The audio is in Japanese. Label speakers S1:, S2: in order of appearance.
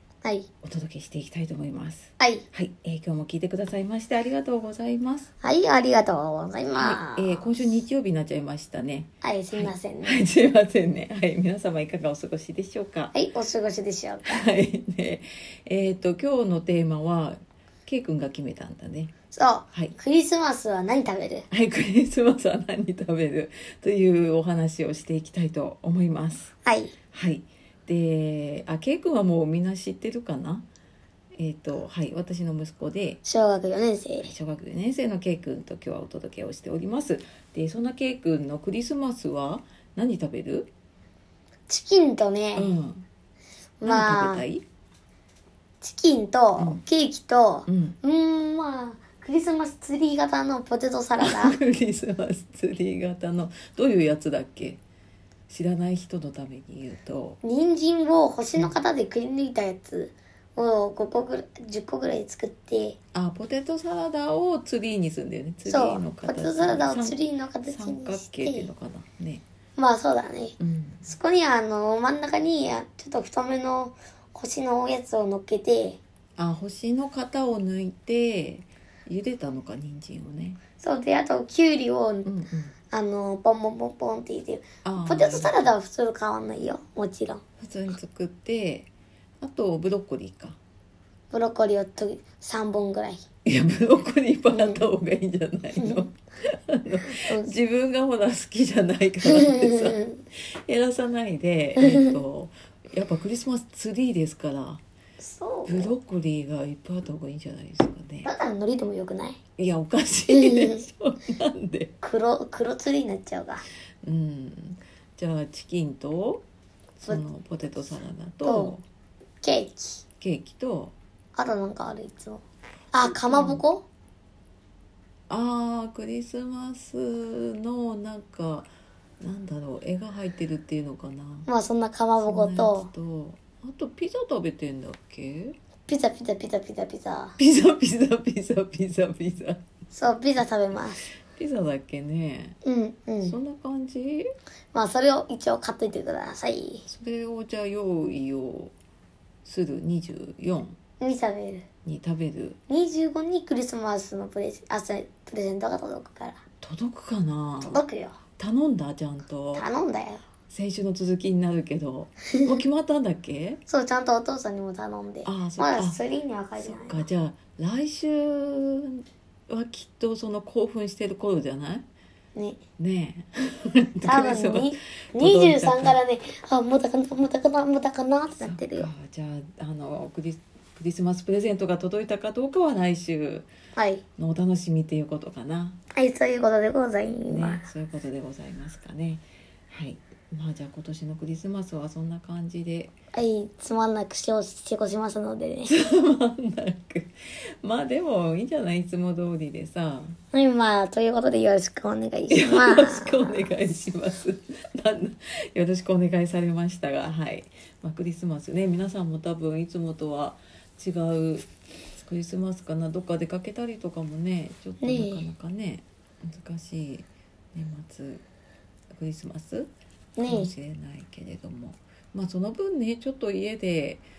S1: はい。
S2: お届けしていきたいと思います。
S1: はい。
S2: はい、えー今日も聞いてくださいましてありがとうございます。
S1: はい、ありがとうございま
S2: は
S1: す。
S2: い、えー今週日曜日になっちゃいましたね。
S1: はい、すみませんね。
S2: はい、すいませんね。はい、皆様いかがお過ごしでしょうか。
S1: はい、お過ごしでしょうか。
S2: はい、ね、えっ、と今日のテーマはケイ君が決めたんだね。
S1: そう、
S2: はい。
S1: クリスマスは何食べる
S2: はい、クリスマスは何食べるというお話をしていきたいと思います。
S1: はい。
S2: はい。で、あ、ケイ君はもうみんな知ってるかな。えっ、と、はい、私の息子で。
S1: 小学4年生。
S2: 小学4年生のケイ君と今日はお届けをしております。で、そんなケイ君のクリスマスは何食べる？
S1: チキンとね
S2: う、ん。何食べ
S1: ま
S2: た
S1: あ、
S2: い？
S1: チキンとケーキと、
S2: うん。
S1: うーん、まあ、クリスマスツリー型のポテトサラダ
S2: 。クリスマスツリー型のどういうやつだっけ？知らない人のために言うと、
S1: 人参を星の型でくり抜いたやつを5個ぐらい、10個ぐらい作って、
S2: あ、ポテトサラダをツリーにするんだよね。ツリ
S1: そ
S2: ーの
S1: う、
S2: 形
S1: ポ
S2: に。
S1: テトサラダをツ
S2: 三
S1: リーの形
S2: 三
S1: に
S2: 角
S1: し
S2: 形っていう
S1: て
S2: の、かな。ね。
S1: まあそうだね。
S2: うん。
S1: そこにあの真ん中にあちょっと太めの星のおやつを乗っけて
S2: あ、星の型を抜いて茹でたのか人参をね。
S1: そうであときゅうりを
S2: うんうん。
S1: あのポンポンポンポンって入れて
S2: あー
S1: ポテトサラダは普通と変わんないよもちろん
S2: 普通に作って、あとブロッコリーか。
S1: ブロッコリーをと3本ぐらい
S2: いやブロッコリーパラった方がいいんじゃないの？あの自分がほら好きじゃないからって さ。減らさないで、えっと、やっぱクリスマスツリーですから
S1: そ
S2: ブ
S1: う
S2: ロッコリーがいっぱいあった方がいいんじゃないですかね
S1: だから海苔でもよくない
S2: いやおかしいでしょなんで
S1: 黒黒ツリーになっちゃうが
S2: うんじゃあチキンとそのポテトサラダと
S1: とケー
S2: ケ
S1: キ
S2: ーキと
S1: あとなんかあるいつもあかまぼこ、
S2: あークリスマスのなんかなんだろう絵が入ってるっていうのかな
S1: まあそんなかまぼこ
S2: そんなや
S1: と
S2: つとあとピザ食べてんだっけ
S1: ピザピザピザピザピザ
S2: ピザピザピザピザピザ
S1: そうピザ食べます
S2: ピザだっけね
S1: うんうん
S2: そんな感じ
S1: まあそれを一応買っといてください。
S2: それをじゃあ用意をする24
S1: に食べる。
S2: に食べる
S1: 25にクリスマスのプレゼあそうプレゼントが届くから。
S2: 届くかな
S1: 届くよ。
S2: 頼んだちゃんと
S1: 頼んだよ。
S2: 先週の続きになるけどもう決まったんだっけ
S1: そう、ちゃんとお父さんにも頼んで。
S2: ああそっ
S1: ま
S2: か
S1: だスリーには書いて
S2: そっ
S1: ない。
S2: かじゃあ来週はきっとその興奮してる頃じゃない
S1: ね。
S2: ねえ
S1: 多
S2: クリス
S1: 分
S2: マス
S1: に、
S2: 届いた
S1: 23からね、あ、もたかな、もたかな、もたかなってなってるよ
S2: そ。っかじゃああのクリスクリスマスプレゼントが届いたかどうかは来週
S1: はい。
S2: のお楽しみっていうことかな。
S1: はい、そういうことでございま
S2: ね
S1: す。、
S2: そういうことでございますかね。はい。まあじゃあ今年のクリスマスはそんな感じで
S1: はい、つまんなくしよう、してこしますのでね。
S2: まんなくまあでもいいんじゃないいつも通りでさ
S1: はい、まあ、ということでよろしくお願いし
S2: よ
S1: ま
S2: ろ
S1: す
S2: し。くお願いします なんだよろしくお願いされましたがはい、まあ、クリスマスね皆さんも多分いつもとは違うクリスマスかなどっか出かけたりとかもねちょっと
S1: ねえ
S2: なかなかね難しい年末クリスマスか
S1: ね
S2: もしれないけれども、まあその分ねちょっと家で